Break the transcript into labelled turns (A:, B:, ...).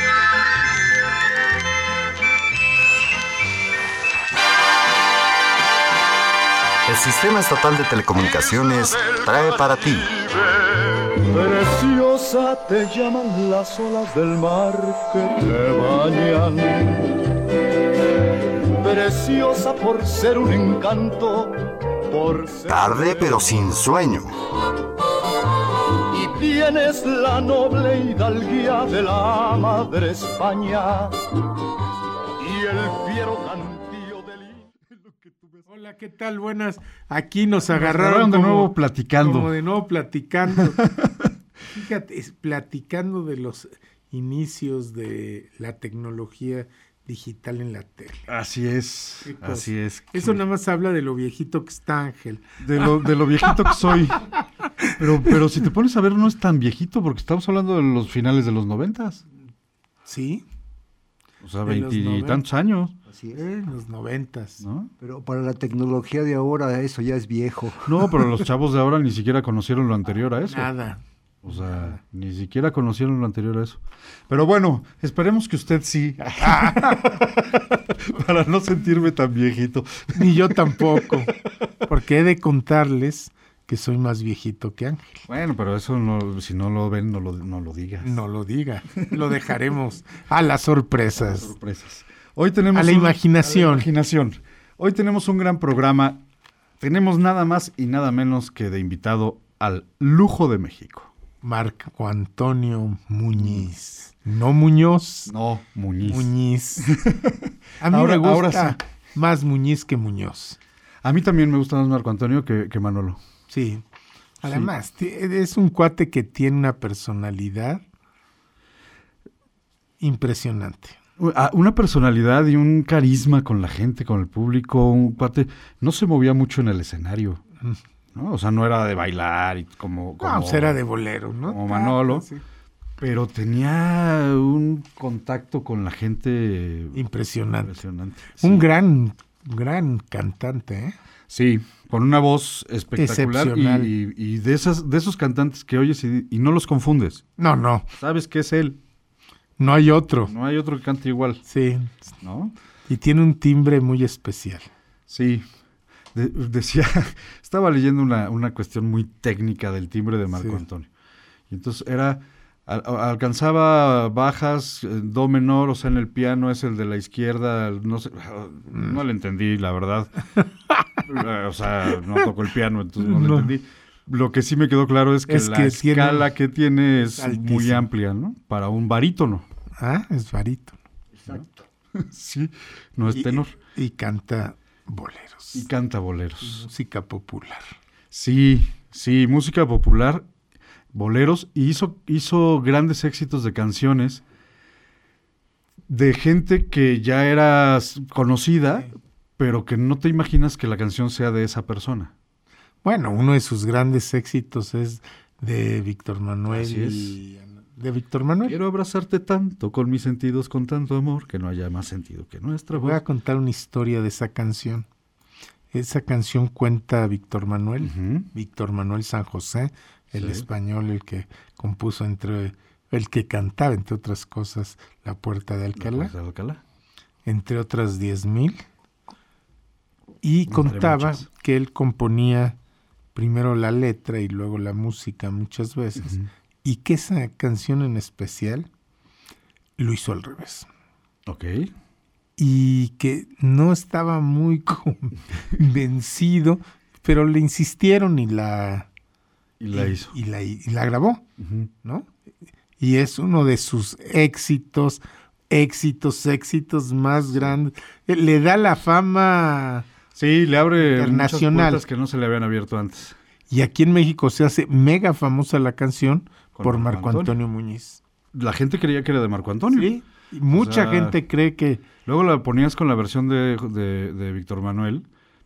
A: El Sistema Estatal de Telecomunicaciones trae para ti.
B: Preciosa te llaman las olas del mar que te bañan. Preciosa por ser un encanto, por ser
A: Tarde pero sin sueño.
B: Y tienes la noble hidalguía de la madre España y el fiero cantillo del
C: Hola, ¿qué tal? Buenas. Aquí nos
D: agarraron
C: agarraron
D: de
C: como-
D: nuevo platicando.
C: Como de nuevo platicando. Fíjate, es platicando de los inicios de la tecnología digital en la tele.
D: Así es, así es.
C: Eso nada más habla de lo viejito que está Ángel.
D: De lo, de lo viejito que soy. Pero, pero si te pones a ver, no es tan viejito porque estamos hablando de los finales de los noventas.
C: ¿Sí?
D: O sea, veintitantos años,
E: Así es.
C: En los noventas.
D: ¿no?
E: Pero para la tecnología de ahora eso ya es viejo.
D: No, pero los chavos de ahora ni siquiera conocieron lo anterior a eso.
C: Nada.
D: O sea, ni siquiera conocieron lo anterior a eso. Pero bueno, esperemos que usted sí. Para no sentirme tan viejito.
C: Ni yo tampoco. Porque he de contarles que soy más viejito que Ángel.
D: Bueno, pero eso no, si no lo ven, no lo, no lo digas.
C: No lo diga. Lo dejaremos a las sorpresas.
D: sorpresas. Hoy tenemos
C: A la
D: un-
C: imaginación.
D: a la imaginación. Hoy tenemos un gran programa. Tenemos nada más y nada menos que de invitado al lujo de México.
C: Marco Antonio Muñiz. No Muñoz,
D: No, Muñiz.
C: Muñiz. A mí
D: Ahora-
C: me gusta
D: ahora
C: más Muñiz que Muñoz.
D: A mí también me gusta más Marco Antonio que, que Manolo.
C: Sí. Además, es un cuate que tiene una personalidad impresionante.
D: Ah, Una personalidad y un carisma con la gente, con el público, un cuate. No se movía mucho en el escenario. ¿No? O sea, no era de bailar y como. como
C: No, pues era de bolero, ¿no?
D: como Manolo.
C: Sí.
D: Pero tenía un contacto con la gente
C: Impresionante.
D: impresionante.
C: Un gran, gran cantante, ¿eh?
D: Sí, con una voz espectacular
C: Excepcional.
D: y, y- y de esas, de esos cantantes que oyes y, y no los confundes.
C: No, no,
D: Sabes que es él.
C: no hay otro.
D: No hay otro que cante igual,
C: Sí.
D: ¿no?
C: Y tiene un timbre muy especial.
D: Sí. De- decía, estaba leyendo una, una cuestión muy técnica del timbre de Marco
C: Sí.
D: Antonio. Y entonces era, al- alcanzaba bajas, eh, do menor, o sea, en el piano es el de la izquierda, no sé, no le entendí, la verdad. O sea, no toco el piano, entonces no,
C: No.
D: le entendí. Lo que sí me quedó claro es que
C: Es
D: la
C: que tiene-
D: escala que tiene es muy amplia, ¿no? Para un barítono.
C: Ah, es varito.
E: Exacto.
D: Sí, no es
C: Y-
D: tenor.
C: Y canta boleros.
D: Y canta boleros.
C: música popular.
D: Sí, sí, música popular, boleros, y hizo, hizo grandes éxitos de canciones de gente que ya era conocida, pero que no te imaginas que la canción sea de esa persona.
C: Bueno, uno de sus grandes éxitos es de Víctor Manuel.
D: Así es.
C: De Víctor Manuel.
D: Quiero abrazarte tanto con mis sentidos, con tanto amor, que no haya más sentido que nuestra
C: Voy a contar una historia de esa canción. Esa canción cuenta Víctor Manuel. Víctor Manuel San José, el
D: Sí.
C: español, el que compuso entre, el que cantaba, entre otras cosas, La Puerta de Alcalá,
D: Puerta de Alcalá.
C: entre otras diez mil. Y contaba que él componía primero la letra y luego la música muchas veces. Y que esa canción en especial lo hizo al revés.
D: Ok.
C: y que no estaba muy convencido, pero le insistieron y la,
D: Y la
C: y-
D: hizo.
C: y la, y la grabó. ¿no? Y es uno de sus éxitos, éxitos, éxitos más grandes. Eh, Le da la fama
D: Sí, le abre muchas
C: Internacional.
D: puertas que no se le habían abierto antes.
C: y aquí en México se hace mega famosa la canción Por
D: Marco Antonio.
C: Antonio Muñiz.
D: La gente creía que era de Marco Antonio.
C: Sí, mucha
D: sea,
C: gente cree que
D: Luego la ponías con la versión de, de- de Víctor Manuel.